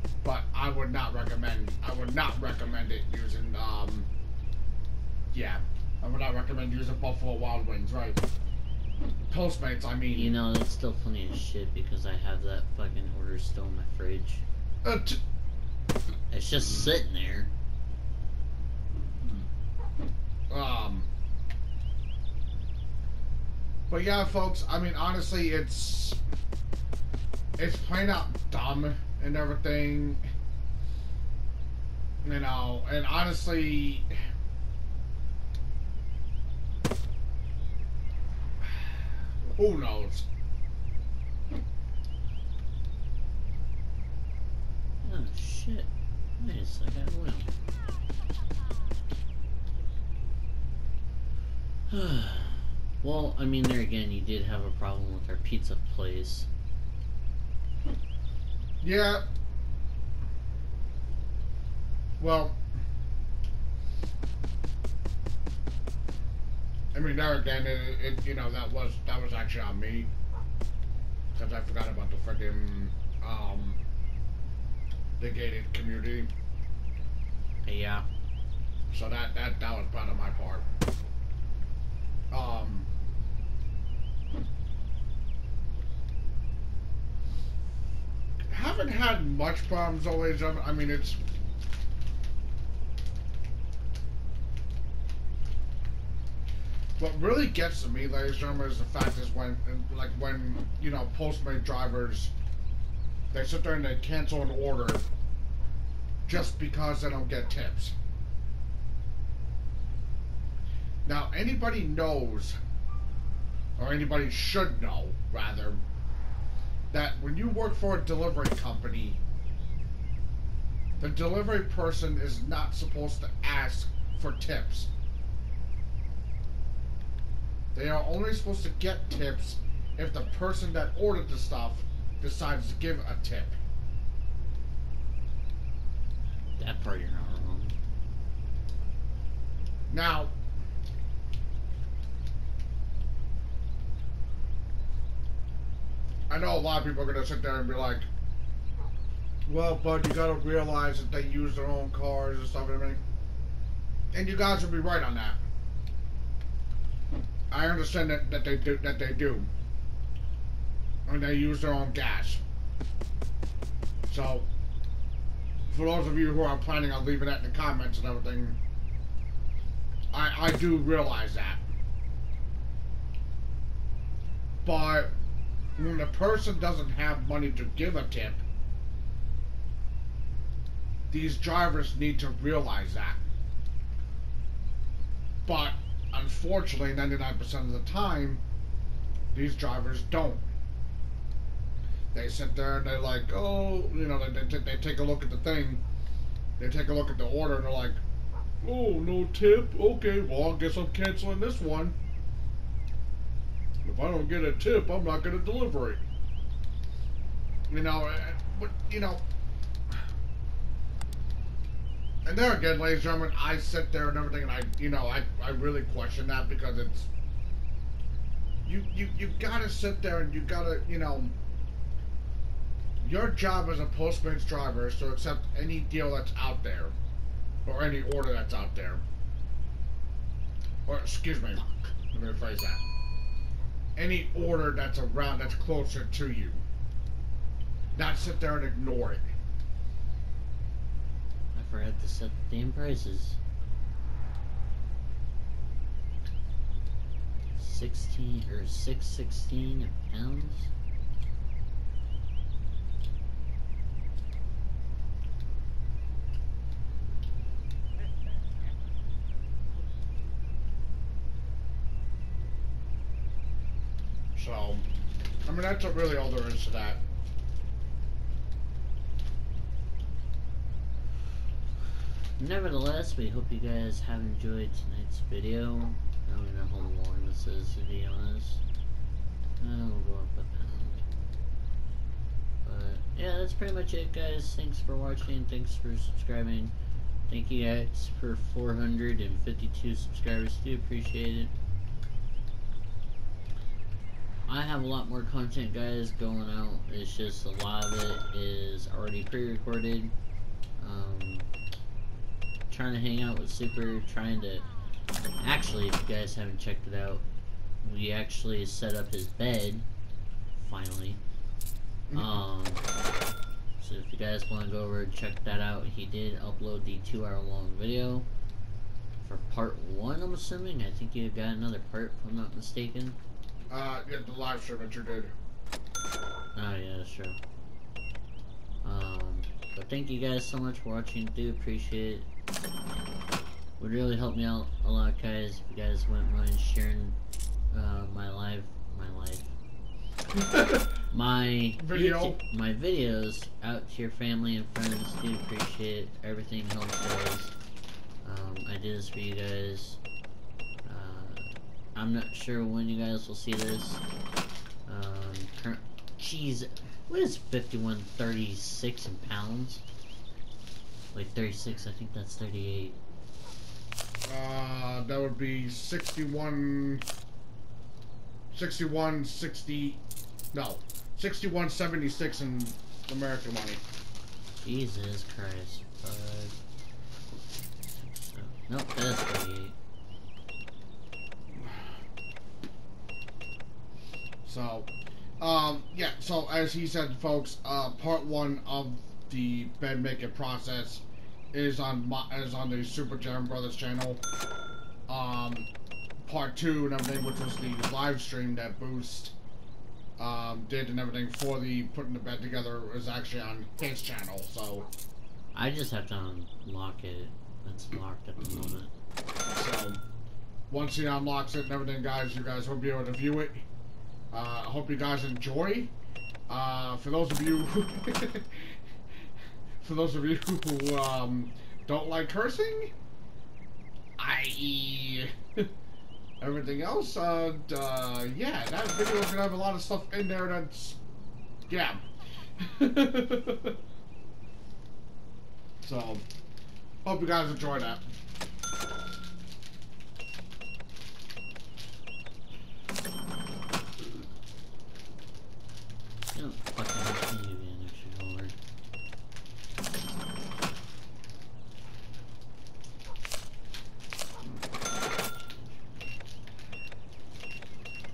But I would not recommend. I would not recommend it using. Um, yeah, I would not recommend using Buffalo Wild Wings, right? Postmates, I mean. You know, that's still funny as shit because I have that fucking order still in my fridge. Uh, It's just sitting there. um. But yeah, folks. I mean, honestly, it's it's plain out dumb and everything. You know, and honestly. Who knows? Oh shit. Nice, I got oil. well, I mean, there again, you did have a problem with our pizza place. Yeah. Well, I mean, there again, it, it you know that was that was actually on me because I forgot about the freaking um the gated community. Yeah. So that that that was part of my part. Um. Haven't had much problems always. I mean, it's. What really gets to me, ladies and gentlemen, is the fact is when, like, when you know, Postmate drivers, they sit there and they cancel an order just because they don't get tips. Now, anybody knows, or anybody should know, rather, that when you work for a delivery company, the delivery person is not supposed to ask for tips. They are only supposed to get tips if the person that ordered the stuff decides to give a tip. That part you're not wrong. Now, I know a lot of people are going to sit there and be like, well, but you got to realize that they use their own cars and stuff and everything. And you guys would be right on that. I understand that, that they do that they do. And they use their own gas. So for those of you who are planning on leaving that in the comments and everything, I I do realize that. But when a person doesn't have money to give a tip, these drivers need to realize that. But unfortunately, 99% of the time, these drivers don't. They sit there and they're like, oh, you know, they, they, they take a look at the thing, they take a look at the order, and they're like, oh, no tip? Okay, well, I guess I'm canceling this one. If I don't get a tip, I'm not going to deliver it. You know, eh, but, you know, and there again, ladies and gentlemen, I sit there and everything, and I, you know, I, I really question that because it's, you, you, you gotta sit there and you gotta, you know, your job as a Postmates driver is to accept any deal that's out there, or any order that's out there. Or, excuse me, let me rephrase that. Any order that's around, that's closer to you. Not sit there and ignore it. I forgot to set the damn prices. Sixteen or six sixteen pounds. So, I mean, that's really all there is to that. Nevertheless, we hope you guys have enjoyed tonight's video. I don't know how long this is, to be honest. Uh, we'll go up a pound. But, yeah, that's pretty much it, guys. Thanks for watching. Thanks for subscribing. Thank you guys for 452 subscribers. Do appreciate it. I have a lot more content, guys, going out. It's just a lot of it is already pre-recorded. Um, trying to hang out with Super, trying to... Actually, if you guys haven't checked it out, we actually set up his bed, finally. Um, so if you guys want to go over and check that out, he did upload the two hour long video for part one, I'm assuming. I think you got another part, if I'm not mistaken. Uh, yeah, the live stream that you did. Oh yeah, that's true. Um, but thank you guys so much for watching. Do appreciate it. Would really help me out a lot, guys. If you guys wouldn't mind sharing uh, my live, my life, my Video. YouTube- my videos out to your family and friends. Do appreciate it. Everything helps guys. Um, I did this for you guys. I'm not sure when you guys will see this. Um, current, jeez, what is 5136 in pounds? Like 36, I think that's 38. Uh, that would be 61, 61, 60, no, 61, 76 in American money. Jesus Christ. Seven. Nope, that's 38. So, um, yeah, so as he said, folks, uh, part one of the bed making process is on my, is on the Super Jam Brothers channel. Um, part two and everything, which was the live stream that Boost um, did and everything for the putting the bed together, is actually on his channel. So, I just have to unlock it. It's locked at the moment. so once he unlocks it and everything, guys, you guys will be able to view it. Uh, I hope you guys enjoy. Uh, for those of you, for those of you who um, don't like cursing, i.e. everything else, uh, uh, yeah, that video is gonna have a lot of stuff in there that's Yeah. so, hope you guys enjoy that.